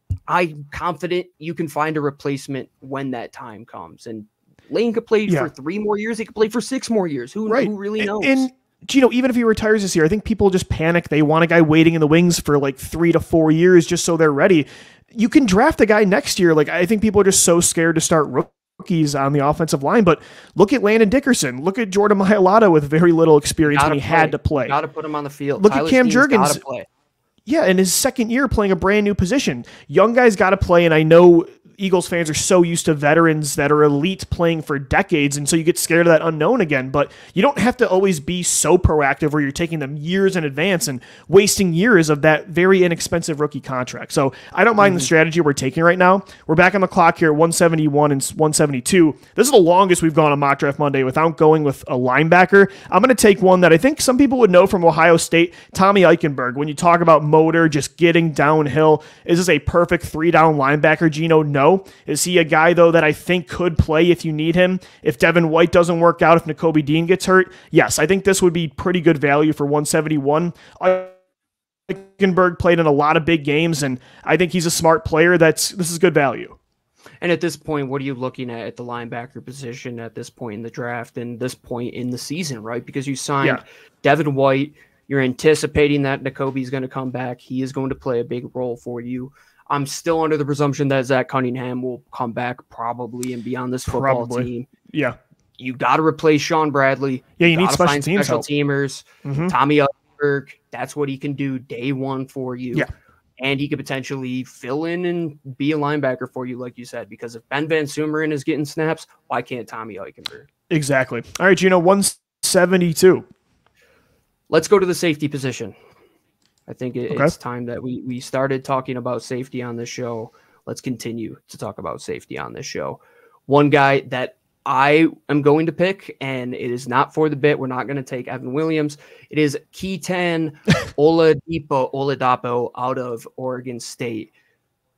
I'm confident you can find a replacement when that time comes. And Lane could play yeah. for three more years. He could play for six more years. Who, right. who really knows? And, and you know, even if he retires this year, I think people just panic. They want a guy waiting in the wings for like three to four years just so they're ready. You can draft a guy next year. Like I think people are just so scared to start rookies on the offensive line. But look at Landon Dickerson. Look at Jordan Mailata with very little experience when he play. had to play. Got to put him on the field. Look Tyler at Cam Jurgens. Yeah, in his second year playing a brand new position. Young guys got to play, and I know Eagles fans are so used to veterans that are elite playing for decades, and so you get scared of that unknown again. But you don't have to always be so proactive where you're taking them years in advance and wasting years of that very inexpensive rookie contract. So I don't mind mm-hmm. the strategy we're taking right now. We're back on the clock here at 171 and 172. This is the longest we've gone on mock draft Monday without going with a linebacker. I'm going to take one that I think some people would know from Ohio State, Tommy Eichenberg. When you talk about motor, just getting downhill, is this a perfect three down linebacker, Gino? No. Is he a guy, though, that I think could play if you need him? If Devin White doesn't work out, if Nakobe Dean gets hurt, yes, I think this would be pretty good value for 171. Eichenberg played in a lot of big games, and I think he's a smart player. That's this is good value. And at this point, what are you looking at at the linebacker position at this point in the draft and this point in the season, right? Because you signed yeah. Devin White, you're anticipating that Nakobe is going to come back. He is going to play a big role for you. I'm still under the presumption that Zach Cunningham will come back probably and be on this football probably. team. Yeah. You got to replace Shaun Bradley. Yeah, you, you need special, teams special teamers. Mm-hmm. Tommy Eichenberg, that's what he can do day one for you. Yeah. And he could potentially fill in and be a linebacker for you, like you said, because if Ben VanSumeren is getting snaps, why can't Tommy Eichenberg? Exactly. All right, Gino, 172. Let's go to the safety position. I think it, okay. it's time that we we started talking about safety on this show. Let's continue to talk about safety on this show. One guy that I am going to pick, and it is not for the bit. We're not going to take Evan Williams. It is Kitan Oladipo Oladapo out of Oregon State